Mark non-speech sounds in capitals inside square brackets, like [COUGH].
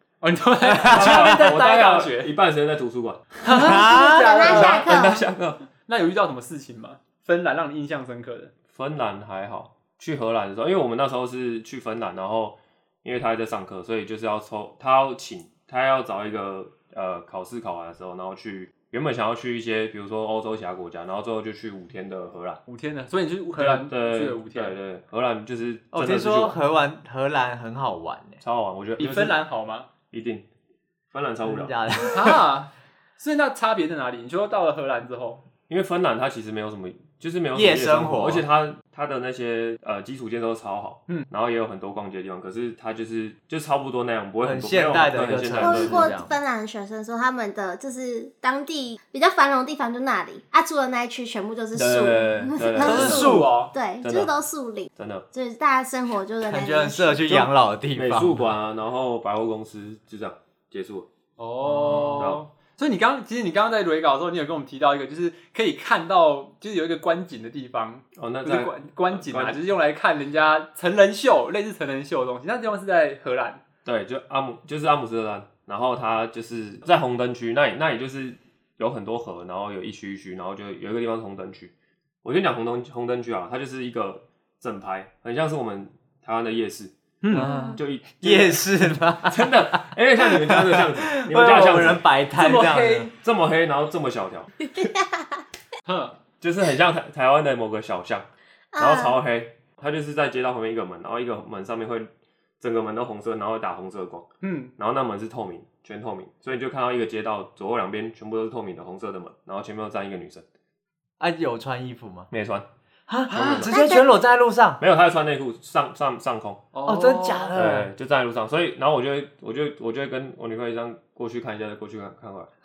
哦，你都在 [LAUGHS] 去那边在我待大大概学，一半时间在图书馆，啊 [LAUGHS] 真的假的等等他下到课，下课。那有遇到什么事情吗？芬兰让你印象深刻的？芬兰还好，去荷兰的时候，因为我们那时候是去芬兰，然后因为他还在上课，所以就是要抽，他要请，他要找一个呃考试考完的时候，然后去原本想要去一些比如说欧洲其他国家，然后最后就去五天的荷兰。五天的，所以你去荷兰去对了对五对天，哦对，荷兰就是我真听的是去说玩荷兰荷兰很好玩欸呢、超好玩，我觉得比就是芬兰好吗？一定，芬兰超无真聊的，假的？ [LAUGHS] 啊，所以那差别在哪里？你说到了荷兰之后，因为芬兰它其实没有什么，就是没有什么夜生生活而且它它的那些呃基础建设都超好，嗯，然后也有很多逛街的地方，可是它就是就差不多那样，不会很多现代的没有很一很现个代城我的市遇东西过芬兰的学生说，他们的就是当地比较繁荣的地方就那里啊，除了那一区全部都是树，对对对对都都对是是树树，哦，对，真的就是都树林，真的就是大家生活就是在那感边觉很适合去养老的地美方。术馆啊，然后百货公司就这样结束了。哦。所以你刚，其实你刚刚在雷稿的时候，你有跟我们提到一个，就是可以看到，就是有一个观景的地方，哦，那不是在观观景啊，观就是用来看人家成人秀，类似成人秀的东西。那地方是在荷兰，对，就阿姆就是阿姆斯特丹，然后它就是在红灯区，那里那里就是有很多河，然后有一区一区，然后就有一个地方是红灯区。我先讲红灯红灯区啊，它就是一个整排，很像是我们台湾的夜市，嗯，嗯，就一夜市吗？ [LAUGHS] 真的，哎、像你们家的巷子，你们家的 [LAUGHS] 会有巷人子摆摊这么这样黑子，这么黑，然后这么小条，嗯哼，就是很像台台湾的某个小巷，然后啊，超黑，它就是在街道旁边一个门，然后一个门上面会整个门都红色，然后会打红色的光，嗯，然后那门是透明，全透明，所以你就看到一个街道左右两边全部都是透明的红色的门，然后前面又站一个女生，啊，有穿衣服吗？没穿，啊，啊直接全裸站在路上，没有，她是穿内裤上上上空，哦，真的假？的？嗯对，就站在路上，所以然后我就会我就我就会跟我女朋友一样过去看一下，过去看看过来。